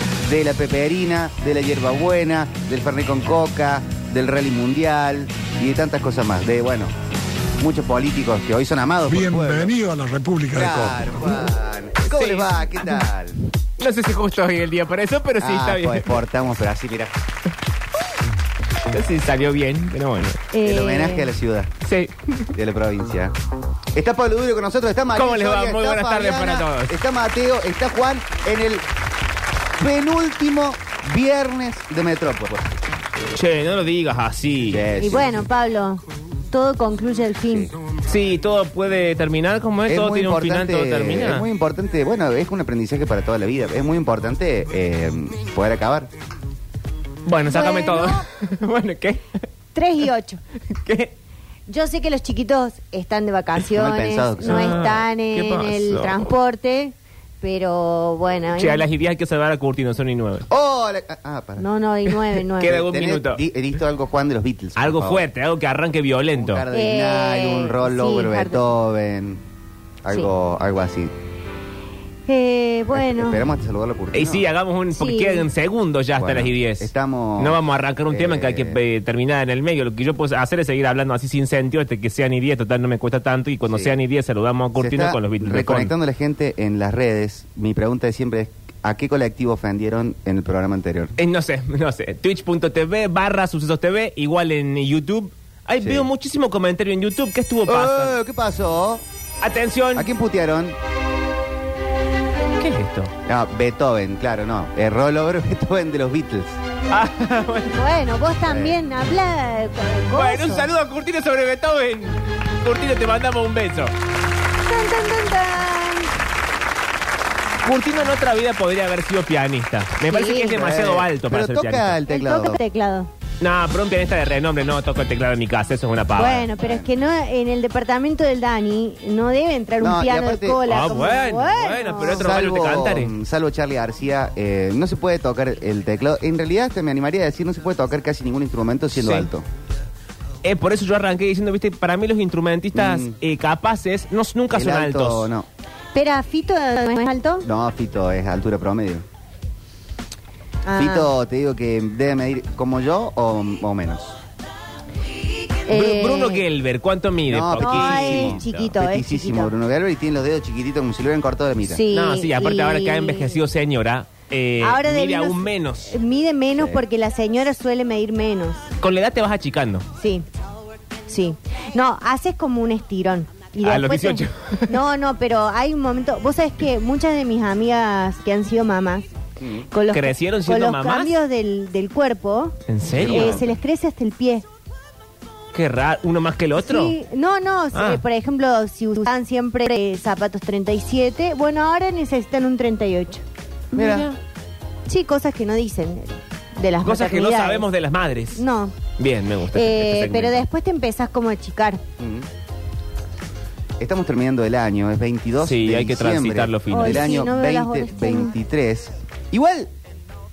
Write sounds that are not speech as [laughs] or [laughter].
de la peperina, de la hierbabuena, del fernet con coca, del rally mundial y de tantas cosas más. De, bueno, muchos políticos que hoy son amados por el pueblo. Bienvenido a la República de Claro, Juan. ¿Cómo Sí. les va? ¿Qué [laughs] tal? No sé si justo hoy el día para eso, pero sí ah, está bien. pues exportamos, pero así, mira. No sé si salió bien, pero bueno. El Eh, homenaje a la ciudad. [laughs] Sí. de la provincia. Está Pablo Duro con nosotros, está María. ¿Cómo les va? Soria, Muy está buenas tardes Fabiana, para todos. Está Mateo, está Juan en el penúltimo viernes de Metrópolis. Che, no lo digas así. Yes, Y yes. bueno, Pablo, todo concluye el fin. Sí. Sí, todo puede terminar como es, Es todo muy, tiene un final, todo importante, termina. es muy importante, bueno, es un aprendizaje para toda la vida. Es muy importante eh, poder acabar. Bueno, sácame Bueno. todo. [laughs] bueno, ¿qué? 3 y 8. ¿Qué? Yo sé que los chiquitos están de Mal vacaciones, pensados que son. no Ah, están ¿qué en el pasó? transporte, pero bueno. Che, ahí- a las ideas hay que salvar a Curti, no son ni nueve. Hola. Ah, para. No, no, [laughs] y 9, 9. Queda un ¿Tenés minuto. di- Listo algo, Juan, de los Beatles. por Algo favor? fuerte, algo que arranque Un violento. Cardinal, Eh, un rollover sí, Hard- Beethoven. Algo, algo así. Eh, bueno. Esperamos hasta saludarlo por Y Eh, sí, hagamos un. Porque Sí. quedan segundos ya hasta Bueno, las 10. estamos- No vamos a arrancar un eh, tema que hay que eh, terminar en el medio. Lo que yo puedo hacer es seguir hablando así sin sentido hasta que sean y 10. Total, no me cuesta tanto. Y cuando Sí. sean y 10, saludamos a Se Curtino está con los Beatles. de fondo. Reconectando a la gente en las redes, mi pregunta de siempre es: ¿a qué colectivo ofendieron en el programa anterior? Eh, no sé, [laughs] no sé. Twitch.tv barra sucesos TV, igual en YouTube. Ahí Sí. veo muchísimo comentario en YouTube. ¿Qué estuvo pasando? Eh, ¿Qué pasó? Atención. ¿A quién putearon? ¿Qué es esto? No, Beethoven, claro, no. El rollover [laughs] Beethoven de los Beatles. Ah, bueno. Bueno, vos también habla. Bueno, un saludo a Curtino sobre Beethoven. Curtino, te mandamos un beso. Tan, tan, tan, tan. Curtino en otra vida podría haber sido pianista. Me Sí. parece que es demasiado Eh, alto para Pero ser toca pianista. el El teclado. toque teclado. No, pero un pianista de renombre no toco el teclado en mi casa. Eso es una pava. bueno, pero es que no en el departamento del Dani no debe entrar un No, y piano aparte- de cola. Ah, como, bueno, bueno, pero otro- Mario Salvo, te cantare. mm, salvo Charlie García, eh, no se puede tocar el teclado. En realidad, hasta me animaría a decir, no se puede tocar casi ningún instrumento siendo Sí. alto. Eh, por eso yo arranqué diciendo, viste, para mí los instrumentistas Mm. eh, capaces no, nunca El son alto, altos. No, Espera, Fito no es alto. no, Fito es altura promedio. Ah, Fito, te digo que debe medir como yo o, o menos. eh, Bru- Bruno Gelber, ¿cuánto mide? No, Poquito. no, es Eh. chiquito, es Peticísimo chiquito. Bruno Gerber y tiene los dedos chiquititos como si lo hubieran cortado de la mitad. Sí, No, sí, aparte y- ahora que ha envejecido señora, eh, Ahora de mide menos- aún menos. Mide menos Sí. porque la señora suele medir menos. Con la edad te vas achicando. Sí. Sí. No, haces como un estirón. Y A los después te- 18. No, no, pero hay un momento. Vos sabés que muchas de mis amigas que han sido mamás. Mm. Con los, ¿Crecieron con siendo los mamás? cambios del, del cuerpo, ¿En serio? eh, se les crece hasta el pie. Qué raro, uno más que el otro. Sí, no, no, Ah. eh, por ejemplo, si usan siempre eh, zapatos 37, bueno, ahora necesitan un 38. Mira, Sí, cosas que no dicen de las Cosas que no maternidades. sabemos de las madres. No, Bien, me gusta. eh, este segmento. pero después te empezás como a achicar. Mm. estamos terminando el año, es 22 Sí, de hay que diciembre transitar los fines. Ay, Del sí, año no veo las horas, 2023. Igual,